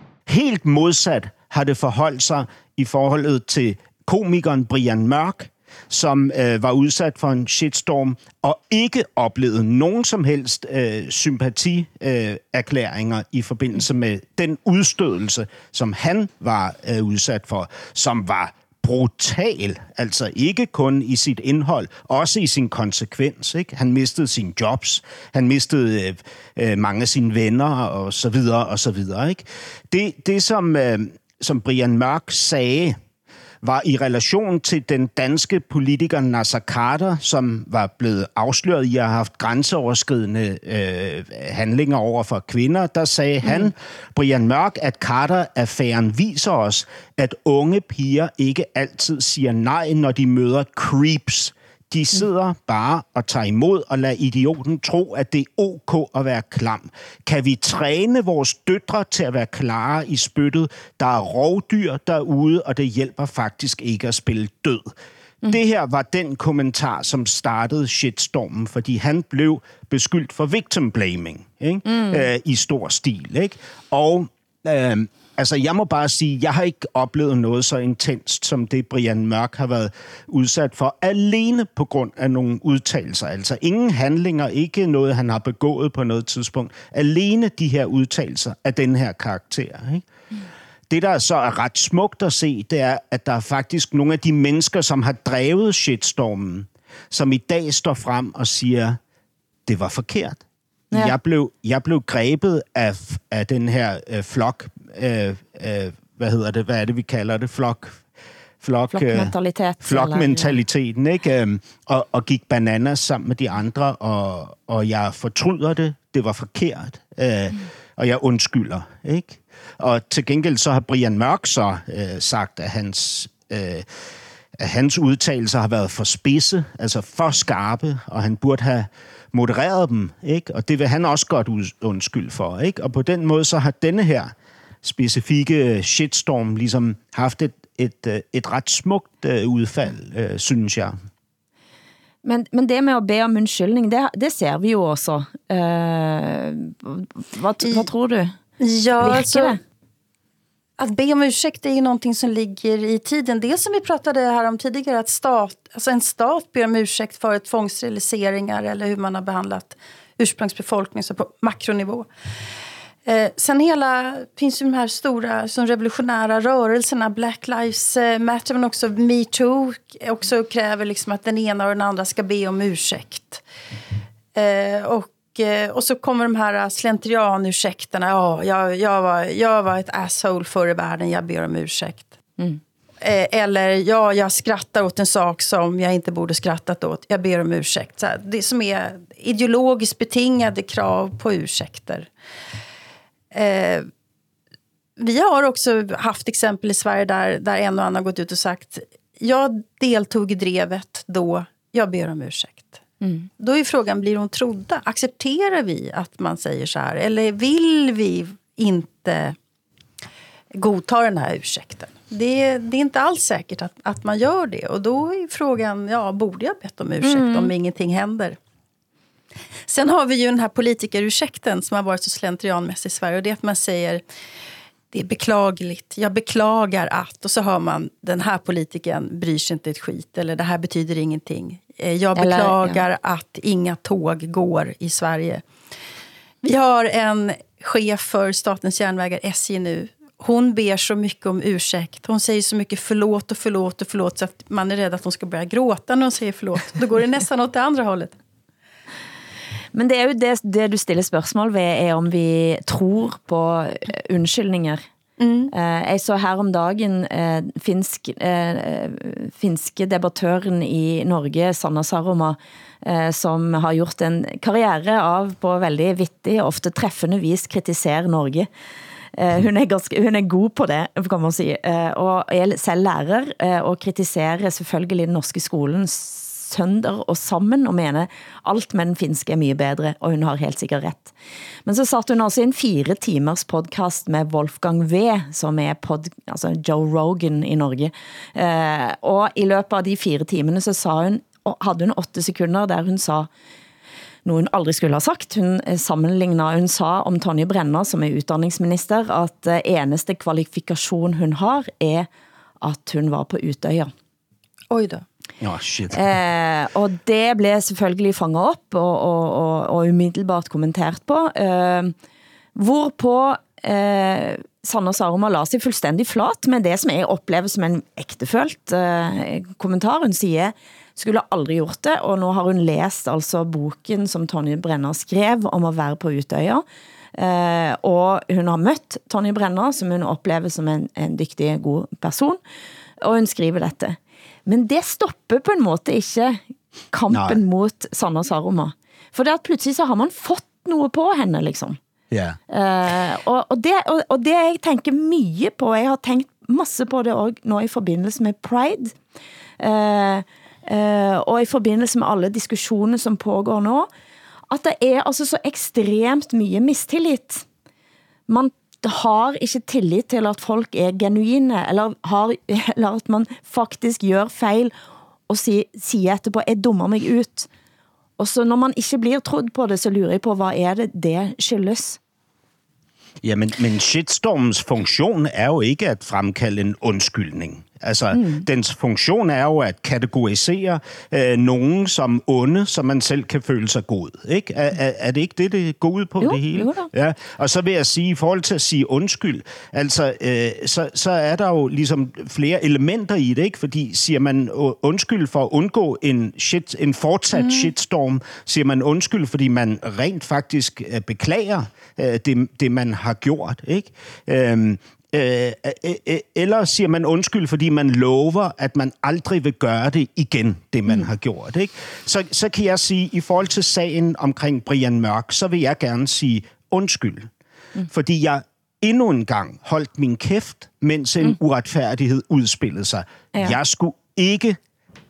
Helt modsat har det forholdt sig i forholdet til komikeren Brian Mørk, som øh, var udsat for en shitstorm og ikke oplevede nogen som helst øh, sympatierklæringer øh, i forbindelse med den udstødelse, som han var øh, udsat for, som var brutal, altså ikke kun i sit indhold, også i sin konsekvens. Ikke? Han mistede sine jobs, han mistede øh, øh, mange af sine venner og så videre og så videre. Ikke? Det, det som, øh, som Brian Mørk sagde, var i relation til den danske politiker Nasser Carter, som var blevet afsløret i at have haft grænseoverskridende øh, handlinger over for kvinder. Der sagde mm. han, Brian Mørk, at Carter-affæren viser os, at unge piger ikke altid siger nej, når de møder creeps de sidder bare og tager imod og lader idioten tro, at det er ok at være klam. Kan vi træne vores døtre til at være klare i spyttet? Der er rovdyr derude, og det hjælper faktisk ikke at spille død. Mm. Det her var den kommentar, som startede shitstormen, fordi han blev beskyldt for victim blaming ikke? Mm. Øh, i stor stil. Ikke? Og øh, Altså, jeg må bare sige, jeg har ikke oplevet noget så intenst, som det Brian Mørk har været udsat for, alene på grund af nogle udtalelser. Altså, ingen handlinger, ikke noget, han har begået på noget tidspunkt. Alene de her udtalelser af den her karakter, ikke? Mm. Det, der så er ret smukt at se, det er, at der er faktisk nogle af de mennesker, som har drevet shitstormen, som i dag står frem og siger, det var forkert. Ja. Jeg, blev, jeg blev grebet af, af den her øh, flok øh, øh, hvad hedder det, hvad er det, vi kalder det, flok, flok, flokmentalitet. Øh, flokmentaliteten, ikke? Øh, og, og gik bananas sammen med de andre, og, og jeg fortryder det, det var forkert, øh, mm. og jeg undskylder, ikke? Og til gengæld så har Brian Mørk så øh, sagt, at hans... Øh, at hans udtalelser har været for spidse, altså for skarpe, og han burde have modereret dem, ikke? Og det vil han også godt undskyld for, ikke? Og på den måde så har denne her specifikke shitstorm ligesom haft et, et, øh, et ret smukt øh, udfald, øh, synes jeg. Men, men det med at bede om undskyldning, det, det ser vi jo også. Uh, hvad, hvad tror du? Ja, altså, att be om ursäkt är ju någonting som ligger i tiden. Det som vi pratade här om tidigare, att stat, alltså en stat ber om ursäkt för tvångssteriliseringar eller hur man har behandlat ursprungsbefolkning så på makronivå. Eh, sen hela, finns ju de här stora som revolutionära rörelserna, Black Lives eh, Matter men också metoo, också kräver liksom att den ena och den andra ska be om ursäkt. Eh, och, eh, och så kommer de här slentrianursäkterna. Ja, jag, jag, var, jag var ett asshole förr i världen, jag ber om ursäkt. Mm. Eh, eller ja, jag skrattar åt en sak som jag inte borde skrattat åt. Jag ber om ursäkt. Så här, det som är ideologiskt betingade krav på ursäkter. Eh, vi har också haft exempel i Sverige där, där en och annan gått ut och sagt jag deltog i drevet då, jag ber om ursäkt. Mm. Då är frågan, blir hon trodda? Accepterar vi att man säger så här? Eller vill vi inte godta den här ursäkten? Det, det är inte alls säkert att, att man gör det. Och då är frågan, ja, borde jag bett om ursäkt mm. om ingenting händer? Sen har vi ju den här politikerursäkten som har varit så slentrianmässig i Sverige. Och det är att man säger det är beklagligt, jag beklagar att... Och så hör man den här politikern bryr sig inte ett skit eller det här betyder ingenting. Eh, jag beklagar eller, ja. att inga tåg går i Sverige. Vi har en chef för Statens järnvägar, SJ nu. Hon ber så mycket om ursäkt. Hon säger så mycket förlåt och förlåt och förlåt så att man är rädd att hon ska börja gråta när hon säger förlåt. Då går det nästan åt det andra hållet. Men det er jo det, det du stiller spørgsmål ved, er om vi tror på uh, undskyldninger. Mm. Uh, jeg så her om dagen uh, finsk, uh, finske debattøren i Norge, Sanna Saroma, som har gjort en karriere av på veldig vittig, ofte treffende vis kritisere Norge. Uh, hun, er ganske, hun er god på det, kan man si. Uh, og jeg selv lærer og kritiserer selvfølgelig den norske skolen sønder og sammen og mener alt med den finske er mye bedre, og hun har helt sikkert ret. Men så satt hun også i en fire timers podcast med Wolfgang V, som er pod, altså Joe Rogan i Norge. Eh, og i løbet av de fire timene så sa hun, hadde hun åtte sekunder der hun sa noget hun aldrig skulle ha sagt. Hun eh, sammenlignede, hun sa om Tonje Brenner, som er uddanningsminister, at eh, eneste kvalifikation hun har, er at hun var på Utøya. Oj då. Ja, shit. Eh, og det blev selvfølgelig fanget op og, og, og, og umiddelbart kommenteret på. Eh, hvorpå eh, Sanna Saruma la sig fuldstændig flat med det, som jeg oplever som en ægtefølt eh, kommentar. Hun siger, skulle aldrig gjort det, og nu har hun læst altså boken, som Tonje Brenner skrev om at være på Utøya. Eh, og hun har mødt Tonje Brenner, som hun oplever som en, en dygtig, god person og hun skriver dette. Men det stopper på en måte ikke kampen Nej. mot Sanna Saroma. For det at pludselig så har man fått noget på henne, liksom. Ja. Uh, og, og, det, og, og det jeg tænker mye på, jeg har tænkt masse på det også nå i forbindelse med Pride, uh, uh, og i forbindelse med alle diskussioner som pågår nå, at der er altså så ekstremt mye mistillit. Man har ikke tillit til at folk er genuine, eller, har, eller at man faktisk gør fejl, og si, siger etterpå, jeg dummer mig ut. Og så når man ikke bliver trodd på det, så lurer jeg på, hvad er det, det skyldes? Ja, men, men shitstormens funktion er jo ikke at fremkalde en undskyldning. Altså, mm. dens funktion er jo at kategorisere øh, nogen som onde, så man selv kan føle sig god. Ikke? Er, er, er det ikke det, det går ud på Jo, det hele? jo da. Ja, og så vil jeg sige, i forhold til at sige undskyld, altså, øh, så, så er der jo ligesom flere elementer i det, ikke? Fordi siger man undskyld for at undgå en, shit, en fortsat mm. shitstorm, siger man undskyld, fordi man rent faktisk øh, beklager øh, det, det, man har gjort, ikke? Øhm, øh, øh, øh, eller siger man undskyld, fordi man lover, at man aldrig vil gøre det igen, det man mm. har gjort. Ikke? Så, så kan jeg sige, i forhold til sagen omkring Brian Mørk, så vil jeg gerne sige undskyld. Mm. Fordi jeg endnu en gang holdt min kæft, mens en mm. uretfærdighed udspillede sig. Ja. Ja. Jeg skulle ikke